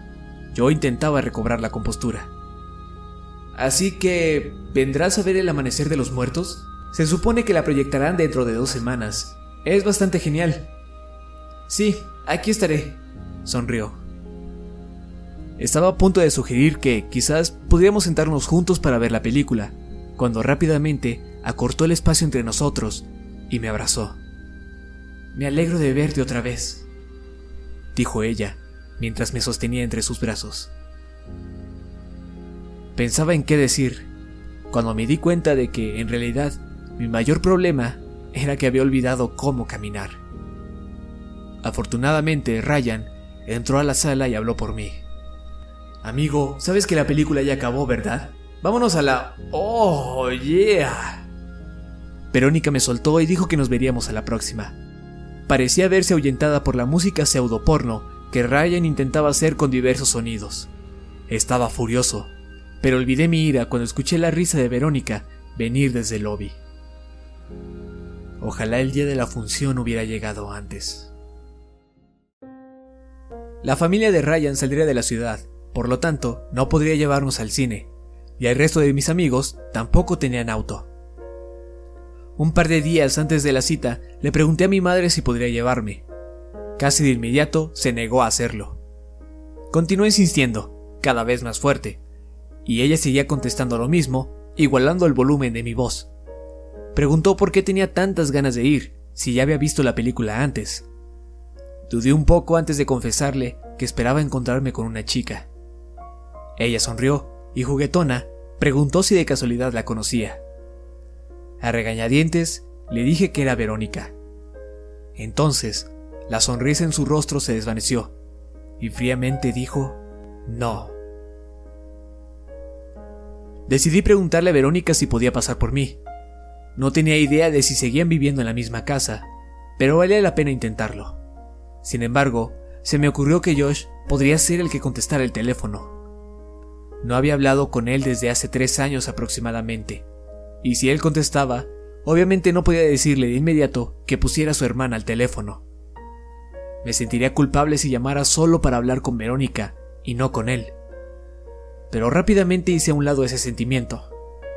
Yo intentaba recobrar la compostura. Así que, ¿vendrás a ver el amanecer de los muertos? Se supone que la proyectarán dentro de dos semanas. Es bastante genial. Sí, aquí estaré, sonrió. Estaba a punto de sugerir que quizás podríamos sentarnos juntos para ver la película, cuando rápidamente acortó el espacio entre nosotros y me abrazó. Me alegro de verte otra vez, dijo ella, mientras me sostenía entre sus brazos. Pensaba en qué decir, cuando me di cuenta de que en realidad mi mayor problema era que había olvidado cómo caminar. Afortunadamente, Ryan entró a la sala y habló por mí. Amigo, sabes que la película ya acabó, ¿verdad? Vámonos a la... ¡Oh, yeah! Verónica me soltó y dijo que nos veríamos a la próxima. Parecía verse ahuyentada por la música pseudoporno que Ryan intentaba hacer con diversos sonidos. Estaba furioso, pero olvidé mi ira cuando escuché la risa de Verónica venir desde el lobby. Ojalá el día de la función hubiera llegado antes. La familia de Ryan saldría de la ciudad, por lo tanto, no podría llevarnos al cine, y el resto de mis amigos tampoco tenían auto. Un par de días antes de la cita, le pregunté a mi madre si podría llevarme. Casi de inmediato se negó a hacerlo. Continué insistiendo, cada vez más fuerte, y ella seguía contestando lo mismo, igualando el volumen de mi voz. Preguntó por qué tenía tantas ganas de ir, si ya había visto la película antes. Dudé un poco antes de confesarle que esperaba encontrarme con una chica. Ella sonrió y juguetona preguntó si de casualidad la conocía. A regañadientes le dije que era Verónica. Entonces, la sonrisa en su rostro se desvaneció y fríamente dijo, no. Decidí preguntarle a Verónica si podía pasar por mí, no tenía idea de si seguían viviendo en la misma casa, pero valía la pena intentarlo. Sin embargo, se me ocurrió que Josh podría ser el que contestara el teléfono. No había hablado con él desde hace tres años aproximadamente, y si él contestaba, obviamente no podía decirle de inmediato que pusiera a su hermana al teléfono. Me sentiría culpable si llamara solo para hablar con Verónica y no con él. Pero rápidamente hice a un lado ese sentimiento.